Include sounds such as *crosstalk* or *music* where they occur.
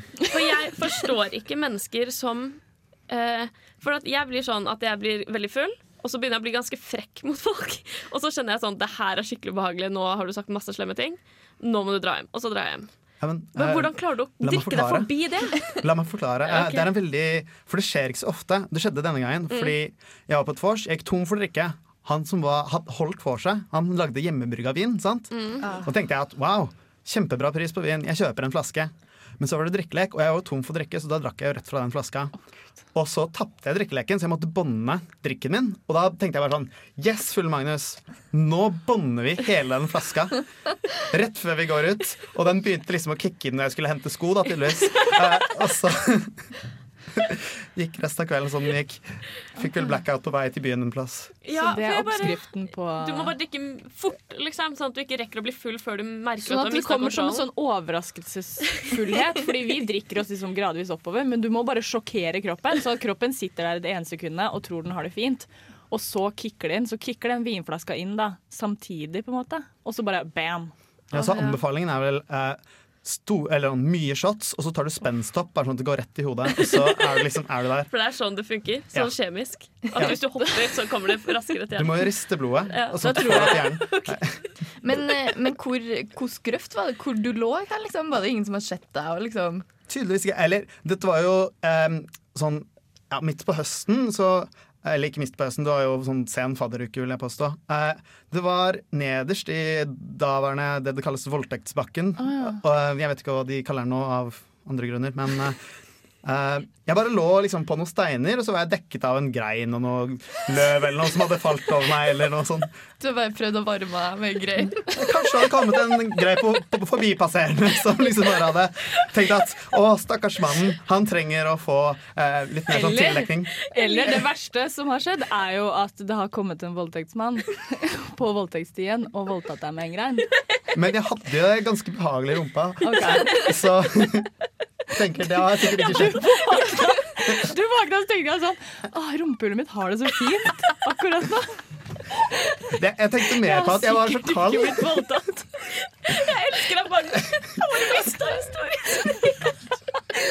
For jeg forstår ikke mennesker som eh, For at jeg blir sånn at jeg blir veldig full, og så begynner jeg å bli ganske frekk mot folk. Og så skjønner jeg sånn det her er skikkelig ubehagelig, nå har du sagt masse slemme ting. Nå må du dra hjem. Og så drar jeg hjem. Ja, men, Men eh, hvordan klarer du å drikke deg forbi det? *laughs* La meg forklare. okay. Ok. Det er en veldig, for det skjer ikke så ofte. Det skjedde denne gangen. Fordi jeg var på et vors, jeg gikk tom for drikke. Han som var, had holdt for seg, han lagde hjemmebrygga vin. sant? Og tenkte jeg at wow, kjempebra pris på vin, jeg kjøper en flaske. Men så var det drikkelek, og jeg var tom for drikke, så da drakk jeg jo rett fra den flaska. Og så tapte jeg drikkeleken, så jeg måtte bånde drikken min. Og da tenkte jeg bare sånn Yes, Fulle Magnus, nå bånder vi hele den flaska. Rett før vi går ut. Og den begynte liksom å kicke inn når jeg skulle hente sko, da, tydeligvis. *laughs* Eh, og så *laughs* gikk resten av kvelden som den gikk. Fikk vel blackout på vei til byen en plass. Ja, Så det er oppskriften på du må bare drikke fort, liksom, sånn at du ikke rekker å bli full før du merker Sånn at at du det kommer som en sånn overraskelsesfullhet. *laughs* Fordi vi drikker oss liksom gradvis oppover, men du må bare sjokkere kroppen. Så at kroppen sitter der det ene sekundet og tror den har det fint. Og så kicker det inn. Så kicker den vinflaska inn da, samtidig, på en måte. Og så bare bam. Ja, så Anbefalingen er vel eh, sto, eller, sånn mye shots, og så tar du spenstopp, bare sånn at det går rett i hodet. Og så er du liksom er du der. For det er sånn det funker. Sånn Ja. kjemisk. At Ja. hvis du hopper, så kommer det raskere til hjernen. Du må riste blodet, Ja, og så får tror du at hjernen. *laughs* Men, eh, men hvor, hvor grøft var det? Hvor du lå? Liksom? Var det ingen som har sett deg? Og liksom Tydeligvis ikke. Eller dette var jo um, sånn ja, midt på høsten, så eller ikke midt på høsten, det var jo sånn sen fadderuke, vil jeg påstå. Eh, det var nederst i daværende det det kalles voldtektsbakken. Og eh, jeg vet ikke hva de kaller den nå av andre grunner, men eh, jeg bare lå liksom på noen steiner, og så var jeg dekket av en grein og noe løv eller noe som hadde falt over meg. eller noe sånt. Du har bare prøvd å varme deg med grein? Kanskje det hadde kommet en grei på, på, forbipasserende som liksom bare hadde tenkt at å, stakkars mannen, han trenger å få eh, litt mer sånn tildekning. Eller det verste som har skjedd, er jo at det har kommet en voldtektsmann på voldtektsstien og voldtatt deg med en grein. Men jeg hadde jo det ganske behagelig i rumpa, okay. så tenker det har sikkert ikke skjedd. Du våkna og tenkte jeg sånn Å, rumpehullet mitt har det så fint akkurat nå. Det, jeg tenkte mer på at jeg var så kald. Voldtatt. elsker deg, Magnus. Han var mista historien.